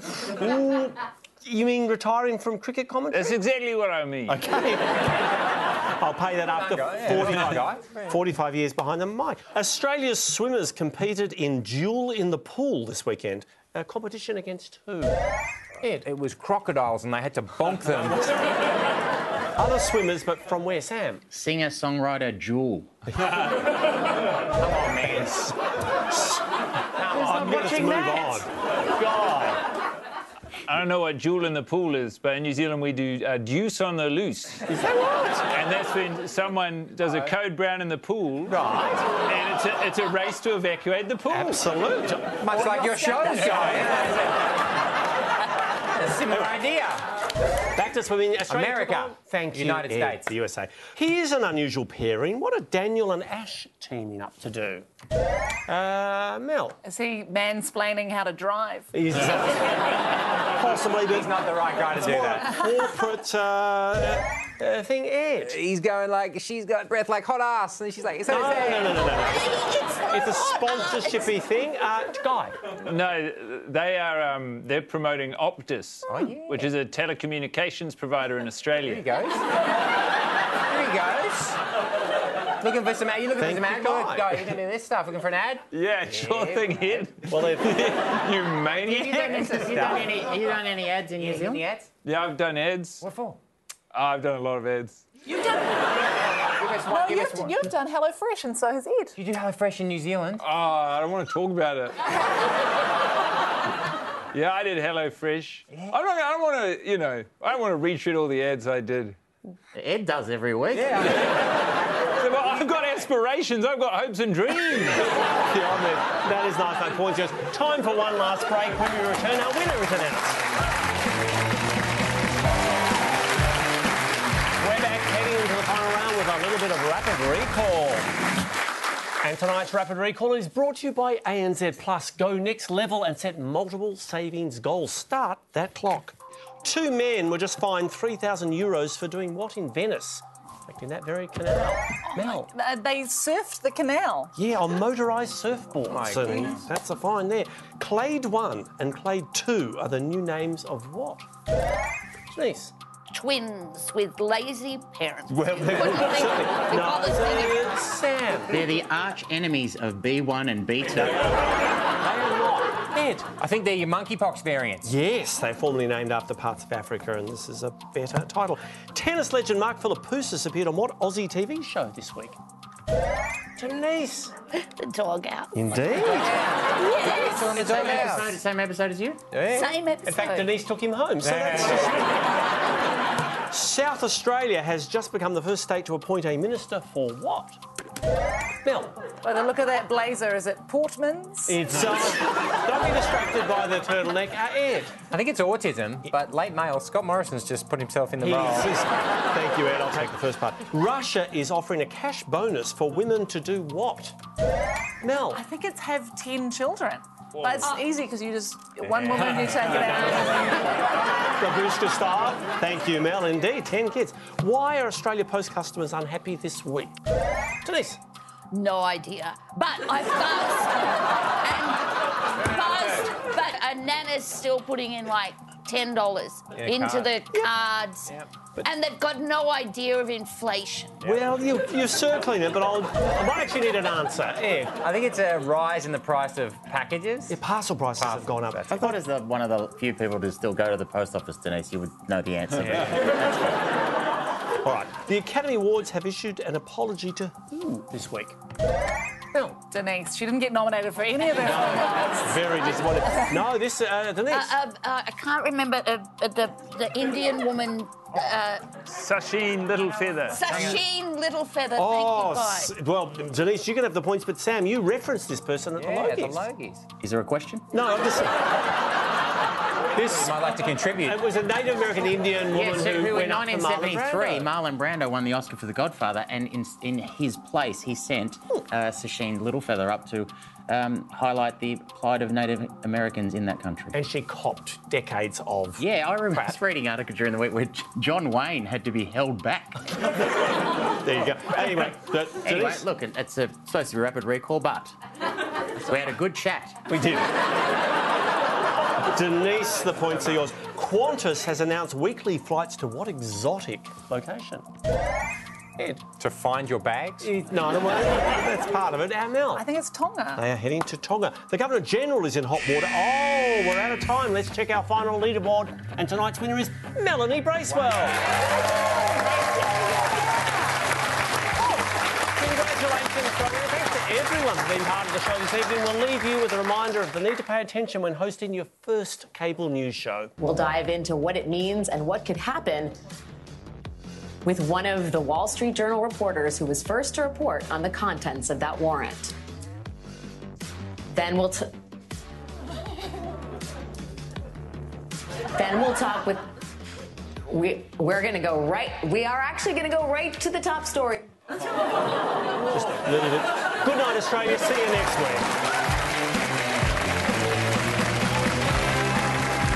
Ooh, you mean retiring from cricket commentary? That's exactly what I mean. Okay. I'll pay that after Good guy, yeah. Good 40, 45 years behind the mic. Australia's swimmers competed in duel in the pool this weekend. A competition against who? Ed. It was crocodiles and they had to bonk them. Other swimmers, but from where, Sam? Singer songwriter Jewel. I'm going to move on. God. I don't know what jewel in the pool is, but in New Zealand we do uh, deuce on the loose. Is that right? And that's when someone does a code brown in the pool. Right. And it's a, it's a race to evacuate the pool. Absolute. Much like your show's going. Similar idea. Back to swimming. Australia took America. on- Thank you. United Ed, States. The USA. Here's an unusual pairing. What are Daniel and Ash teaming up to do? Uh, Mel. Is he mansplaining how to drive? Uh, Is possibly He's not the right guy to do that. corporate uh, uh, thing, Ed. He's going like, she's got breath like hot ass. And she's like, No, no, no, no, no, no. It's a sponsorshipy thing. Uh, guy. No, they are um, they're promoting Optus, which is a telecommunications provider in Australia. There he goes. There he goes. Looking for some ad. You looking Thank for some ad? you, Go, guy. go. You can do this stuff. Looking for an ad? Yeah, sure Yeah. thing, Ed. Well, they've... you maniac. You done, you done any? You done any ads in New Zealand? Yeah, I've done ads. What for? I've done a lot of ads. no, you've, you've done HelloFresh, and so has Ed. You do HelloFresh in New Zealand? Oh, Ah, I don't want to talk about it. yeah, I did HelloFresh. I don't. I don't want to. You know, I don't want to retreat all the ads I did. Ed does every week. So, well, I've got aspirations. I've got hopes and dreams. Yeah, I'm there. that is nice. No points. Yes. Time for one last break. When we return, our winner is announced. We're back heading into the final round with a little bit of rapid recall. And tonight's rapid recall is brought to you by ANZ Plus. Go next level and set multiple savings goals. Start that clock. Two men were just fined 3,000 euros for doing what in Venice? Like in that very canal. Mel. Uh, They surfed the canal. Yeah, on motorised surfboards. My so goodness. That's a fine there. Clade 1 and Clade 2 are the new names of what? Nice. Twins with lazy parents. Well, Couldn't think of the father's name. They're the arch enemies of B1 and B2. I think they're your monkeypox variants. Yes, they're formerly named after parts of Africa, and this is a better title. Tennis legend Mark Philippoussis appeared on what Aussie TV show this week? Denise. The dog out. Indeed. Yes. Same episode, same episode as you? Same In fact, episode. Denise took him home. So Eh? Yeah. that's- South Australia has just become the first state to appoint a minister for what? Bill. By the look of that blazer, is it Portman's? It's uh, don't be distracted by the turtleneck. Uh, Ed. I think it's autism, but late male Scott Morrison's just put himself in the He's role. just- Thank you, Ed. I'll take the first part. Russia is offering a cash bonus for women to do what? Mel. I think it's have 10 children. But it's Oh. easy because you just, one woman, you take it out. The booster star. Thank you, Mel. Indeed, 10 kids. Why are Australia Post customers unhappy this week? Denise. No idea. But I buzzed and buzzed, but a nana's still putting in like ten dollars Yeah, into card. the cards. But- And they've got no idea of inflation. Well, you, you're circling it, but I'll, I might actually need an answer. Eh. Ed. I think it's a rise in the price of packages. Yeah, parcel prices have gone up. I thought as the, one of the few people to still go to the post office, Denise, you would know the answer. All right. The Academy Awards have issued an apology to who this week? Denise, she didn't get nominated for any of those. Very disappointed. No, this, uh, Uh, Denise. uh, uh, I can't remember uh, uh, the the Indian woman, uh, Sashin Littlefeather. Sashin Littlefeather. Oh, thank you, s- well, Denise, you're going to have the points, but Sam, you referenced this person at Yeah, the the Logies. Logies. Is there a question? No, I'm just. This might like to contribute. It was a Native American Indian woman Yes, who, who, in went up to Marlon 1973, Brando. Marlon Brando won the Oscar for The Godfather, and in, in his place, he sent uh, Sashin Littlefeather up to um, highlight the plight of Native Americans in that country. And she copped decades of. Yeah, I remember just reading an article during the week where J- John Wayne had to be held back. there you go. Anyway, that- anyway, Denise? look, it- it's a, supposed to be rapid recall, but we had a good chat. We did. Denise, the points are yours. Qantas has announced weekly flights to what exotic location? Ed. To find your bags? No, no, well, that's part of it. And now. I think it's Tonga. They are heading to Tonga. The Governor General is in hot water. Oh, we're out of time. Let's check our final leaderboard. And tonight's winner is Melanie Bracewell. Congratulations, Gloria. Thanks to everyone for being part of the show this evening. We'll leave you with a reminder of the need to pay attention when hosting your first cable news show. We'll dive into what it means and what could happen with one of the Wall Street Journal reporters who was first to report on the contents of that warrant. Then we'll. T- then we'll talk with. We, we're going to go right. We are actually going to go right to the top story. Just a little bit. Good night, Australia. See you next week.